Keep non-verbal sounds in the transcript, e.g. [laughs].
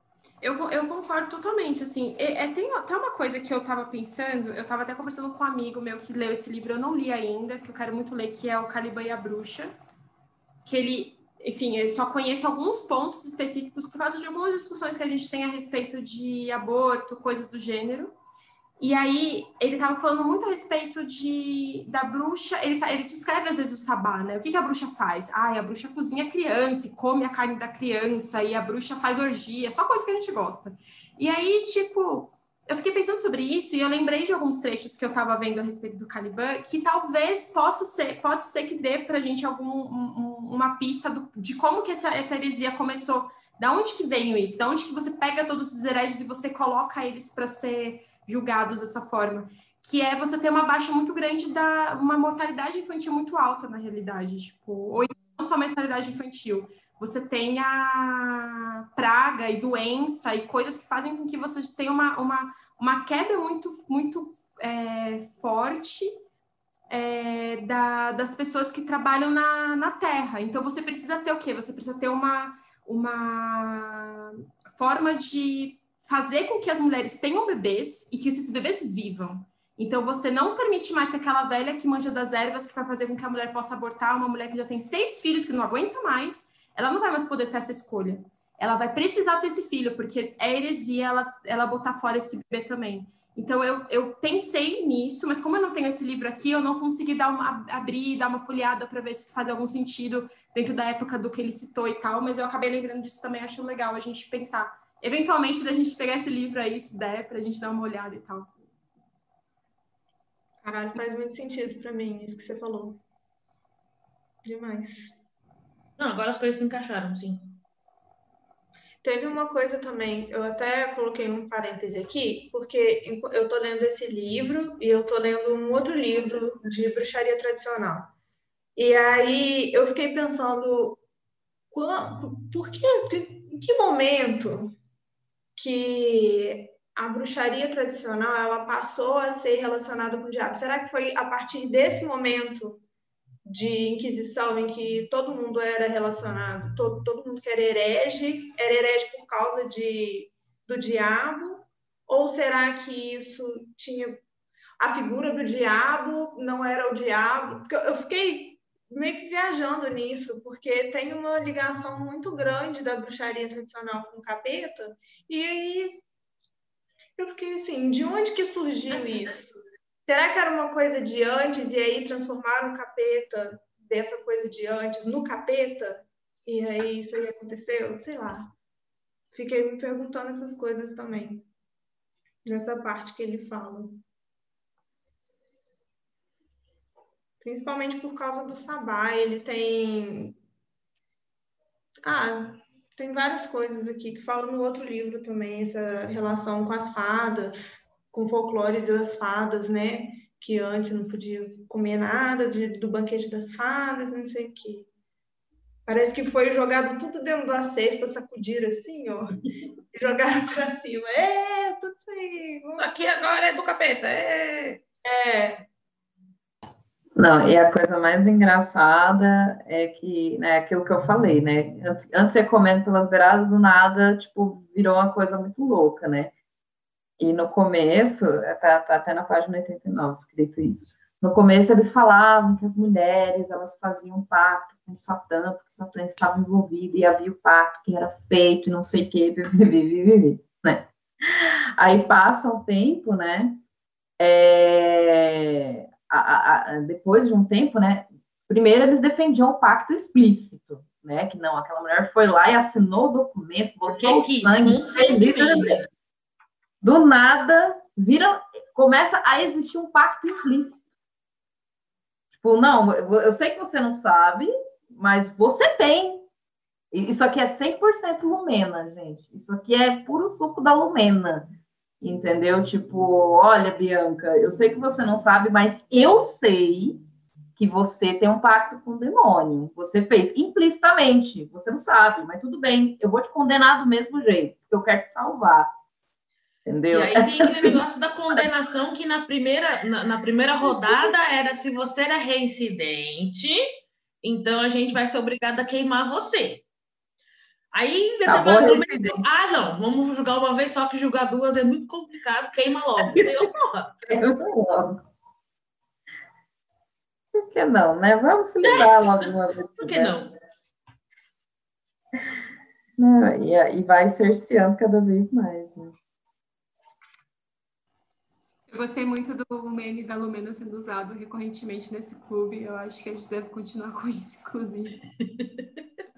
Eu, eu concordo totalmente, assim, é, é, tem até uma coisa que eu tava pensando, eu tava até conversando com um amigo meu que leu esse livro, eu não li ainda, que eu quero muito ler, que é o Caliban e a Bruxa, que ele, enfim, eu só conheço alguns pontos específicos por causa de algumas discussões que a gente tem a respeito de aborto, coisas do gênero, e aí ele estava falando muito a respeito de da bruxa. Ele, tá, ele descreve às vezes o sabá, né? O que, que a bruxa faz? Ah, a bruxa cozinha a criança e come a carne da criança e a bruxa faz orgia, só coisa que a gente gosta. E aí, tipo, eu fiquei pensando sobre isso e eu lembrei de alguns trechos que eu estava vendo a respeito do Caliban, que talvez possa ser, pode ser que dê para a gente algum, um, uma pista do, de como que essa, essa heresia começou. Da onde que veio isso? Da onde que você pega todos esses hereges e você coloca eles para ser julgados dessa forma, que é você ter uma baixa muito grande da uma mortalidade infantil muito alta na realidade, tipo, ou não só mortalidade infantil, você tem a praga e doença e coisas que fazem com que você tenha uma, uma, uma queda muito, muito é, forte é, da, das pessoas que trabalham na, na terra. Então, você precisa ter o quê? Você precisa ter uma, uma forma de fazer com que as mulheres tenham bebês e que esses bebês vivam. Então, você não permite mais que aquela velha que manja das ervas, que vai fazer com que a mulher possa abortar, uma mulher que já tem seis filhos, que não aguenta mais, ela não vai mais poder ter essa escolha. Ela vai precisar ter esse filho, porque é heresia ela, ela botar fora esse bebê também. Então, eu, eu pensei nisso, mas como eu não tenho esse livro aqui, eu não consegui dar uma, abrir, dar uma folheada para ver se faz algum sentido dentro da época do que ele citou e tal, mas eu acabei lembrando disso também, acho legal a gente pensar eventualmente da gente pegar esse livro aí, se der, pra gente dar uma olhada e tal. Caralho, faz muito sentido para mim isso que você falou. Demais. Não, agora as coisas se encaixaram, sim. Teve uma coisa também, eu até coloquei um parêntese aqui, porque eu tô lendo esse livro e eu tô lendo um outro livro de bruxaria tradicional. E aí eu fiquei pensando, por que, em que momento que a bruxaria tradicional ela passou a ser relacionada com o diabo. Será que foi a partir desse momento de Inquisição em que todo mundo era relacionado, todo, todo mundo que era herege, era herege por causa de, do diabo? Ou será que isso tinha a figura do diabo não era o diabo? Porque eu fiquei meio que viajando nisso, porque tem uma ligação muito grande da bruxaria tradicional com o capeta, e aí eu fiquei assim, de onde que surgiu isso? Será que era uma coisa de antes e aí transformaram o capeta dessa coisa de antes no capeta? E aí isso aí aconteceu? Sei lá. Fiquei me perguntando essas coisas também. Nessa parte que ele fala. Principalmente por causa do sabá. Ele tem. Ah, tem várias coisas aqui que falam no outro livro também, essa relação com as fadas, com o folclore das fadas, né? que antes não podia comer nada de, do banquete das fadas, não sei o quê. Parece que foi jogado tudo dentro da cesta, sacudiram assim, ó, [laughs] jogaram para cima. É, tudo isso aí. Isso aqui agora é do capeta. É. É. Não, e a coisa mais engraçada é que, né, aquilo que eu falei, né? Antes, antes você comendo pelas beiradas do nada, tipo, virou uma coisa muito louca, né? E no começo, tá, tá até na página 89 escrito isso. No começo eles falavam que as mulheres, elas faziam um pacto com Satã, porque Satã estava envolvido e havia o pacto que era feito não sei o que, [laughs] né? Aí passa um tempo, né? É, a, a, depois de um tempo, né? Primeiro eles defendiam o pacto explícito, né? Que não, aquela mulher foi lá e assinou o documento, botou o sangue, fez do nada vira, começa a existir um pacto implícito. Tipo, não, eu sei que você não sabe, mas você tem. Isso aqui é 100% Lumena, gente. Isso aqui é puro suco da Lumena. Entendeu? Tipo, olha, Bianca, eu sei que você não sabe, mas eu sei que você tem um pacto com o demônio. Você fez implicitamente. Você não sabe, mas tudo bem. Eu vou te condenar do mesmo jeito, porque eu quero te salvar. Entendeu? E aí tem [laughs] aquele negócio da condenação que na primeira, na, na, primeira rodada era se você era reincidente, então a gente vai ser obrigado a queimar você. Aí determinado momento, ah, não, vamos julgar uma vez só que julgar duas é muito complicado, queima logo. [laughs] Eu, porra. logo. Por que não, né? Vamos se livrar logo uma vez. Por que não? não e, e vai cerceando cada vez mais, né? Eu gostei muito do meme da Lumena sendo usado recorrentemente nesse clube. Eu acho que a gente deve continuar [laughs] com isso, inclusive.